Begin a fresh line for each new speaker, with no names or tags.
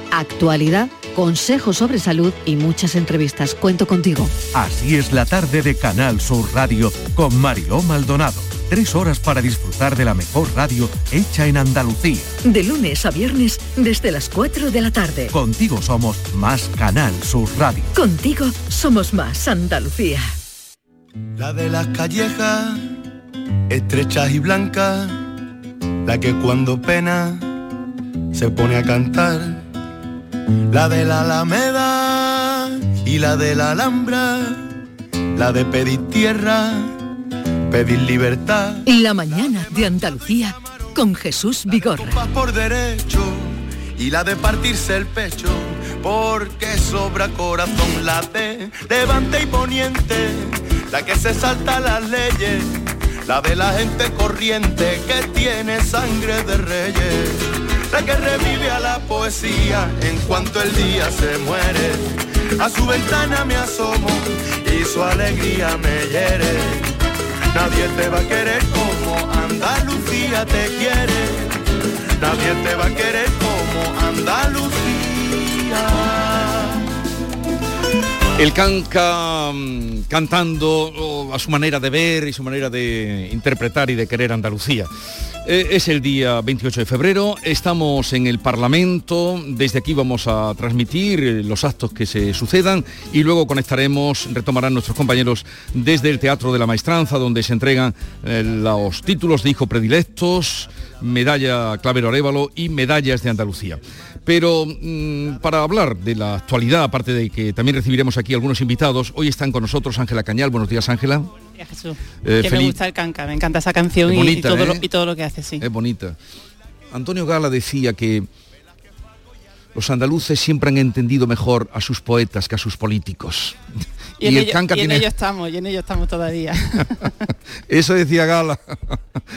actualidad, consejos sobre salud y muchas entrevistas. Cuento contigo.
Así es la tarde de Canal Sur Radio con Mariló Maldonado. Tres horas para disfrutar de la mejor radio hecha en Andalucía.
De lunes a viernes desde las 4 de la tarde.
Contigo somos más Canal Sur Radio.
Contigo somos más Andalucía.
La de las callejas, estrechas y blancas, la que cuando pena se pone a cantar. La de la Alameda y la de la Alhambra, la de pedir tierra, pedir libertad.
La mañana de Andalucía con Jesús Vigorra.
Por derecho y la de partirse el pecho, porque sobra corazón la de levante y poniente, la que se salta las leyes, la de la gente corriente que tiene sangre de reyes, la que revive a la poesía en cuanto el día se muere. A su ventana me asomo y su alegría me hiere. Nadie te va a querer como Andalucía te quiere. Nadie te va a querer como Andalucía.
El canca mm, cantando oh, a su manera de ver y su manera de interpretar y de querer Andalucía. Eh, es el día 28 de febrero, estamos en el Parlamento, desde aquí vamos a transmitir eh, los actos que se sucedan y luego conectaremos, retomarán nuestros compañeros desde el Teatro de la Maestranza, donde se entregan eh, los títulos de hijo predilectos, medalla Clavero Arevalo y medallas de Andalucía. Pero mm, para hablar de la actualidad, aparte de que también recibiremos aquí algunos invitados, hoy están con nosotros Ángela Cañal. Buenos días, Ángela.
Jesús.
Eh,
que me gusta el canca, me encanta esa canción
Es
y-
bonita,
y, todo lo,
¿eh?
y todo lo que hace, sí.
Es bonita. Antonio Gala decía que los andaluces siempre han entendido mejor a sus poetas que a sus políticos.
Y, en,
el
ello,
canca
y en
tiene-
ello estamos, y en ello estamos todavía.
Eso decía Gala.